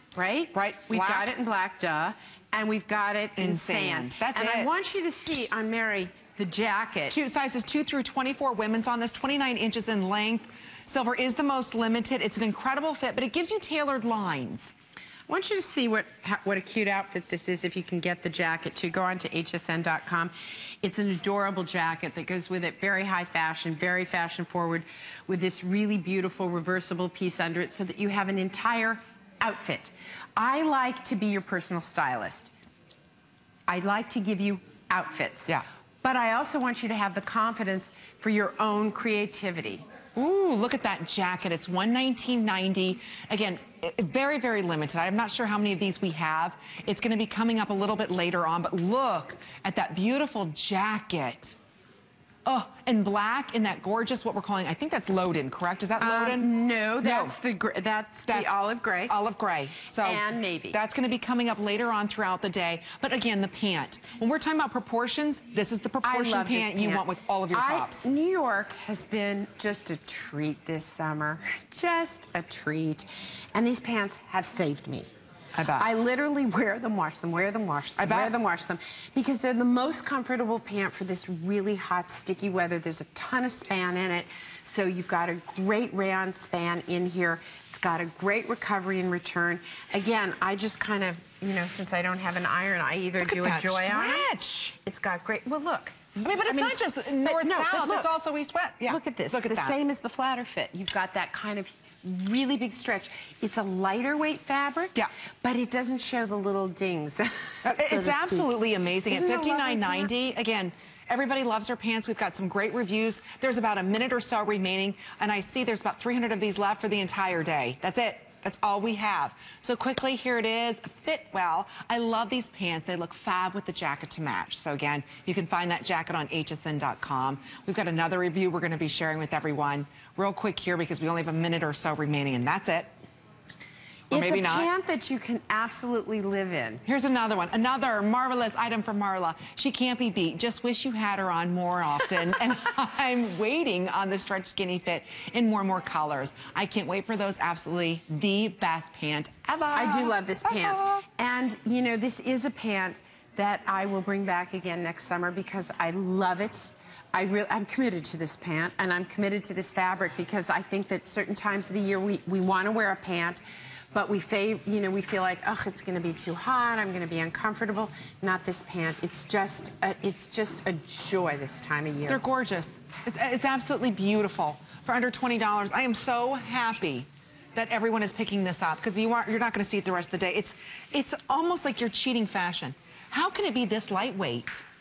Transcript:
right? Right, We've black. got it in black, duh, and we've got it in, In sand. That's it. and I want you to see on Mary the jacket. Two sizes 2 through 24 women's on this, 29 inches in length. Silver is the most limited. It's an incredible fit, but it gives you tailored lines. I want you to see what how- what a cute outfit this is if you can get the jacket too. Go on to hsn.com. It's an adorable jacket that goes with it. Very high fashion, very fashion forward with this really beautiful reversible piece under it so that you have an entire outfit. I like to be your personal stylist. I'd like to give you outfits. Yeah. But I also want you to have the confidence for your own creativity. Ooh, look at that jacket. It's $119.90. Again, very, very limited. I'm not sure how many of these we have. It's going to be coming up a little bit later on, but look at that beautiful jacket. Oh, and black in that gorgeous, what we're calling, I think that's Loden, correct? Is that Loden? Um, no, that's the that's, That's the olive gray. Olive gray. So And navy. That's going to be coming up later on throughout the day. But again, the pant. When we're talking about proportions, this is the proportion this pant, you want with all of your I- tops. New York has been just a treat this summer. Just a treat. And these pants have saved me. I bet. I literally wear them, wash them, wear them, wash them, I bet. wear them, wash them, because they're the most comfortable pant for this really hot, sticky weather. There's a ton of span in it, so you've got a great rayon span in here. It's got a great recovery and return. Again, I just kind of, you know, since I don't have an iron, I either Look do a joy on it. stretch. It's got great. Well, look. I mean, but it's not just north-south, look. It's also east west. Yeah. Look at this. Look at the that. same as the flatter fit. You've got that kind of really big stretch. It's a lighter weight fabric. Yeah. But it doesn't show the little dings. so uh, It's absolutely amazing. Isn't At a lovely $59.90, again, everybody loves our pants. We've got some great reviews. There's about a minute or so remaining, and I see there's about 300 of these left for the entire day. That's it. That's all we have. So quickly, here it is. Fit well. I love these pants. They look fab with the jacket to match. So again, you can find that jacket on hsn.com. We've got another review we're going to be sharing with everyone real quick here because we only have a minute or so remaining, and that's it. Or It's maybe a not. pant that you can absolutely live in. Here's another one, another marvelous item from Marla. She can't be beat. Just wish you had her on more often. and I'm waiting on the stretch skinny fit in more and more colors. I can't wait for those. Absolutely the best pant ever. I do love this pant. And, you know, this is a pant that I will bring back again next summer because I love it. I really, I'm committed to this pant and I'm committed to this fabric because I think that certain times of the year we, we want to wear a pant, but we fav, you know, we feel like, oh, it's going to be too hot. I'm going to be uncomfortable. Not this pant. It's just, a, it's just a joy this time of year. They're gorgeous. It's, it's absolutely beautiful for under $20. I am so happy that everyone is picking this up because you aren't, you're not going to see it the rest of the day. It's, it's almost like you're cheating fashion. How can it be this lightweight?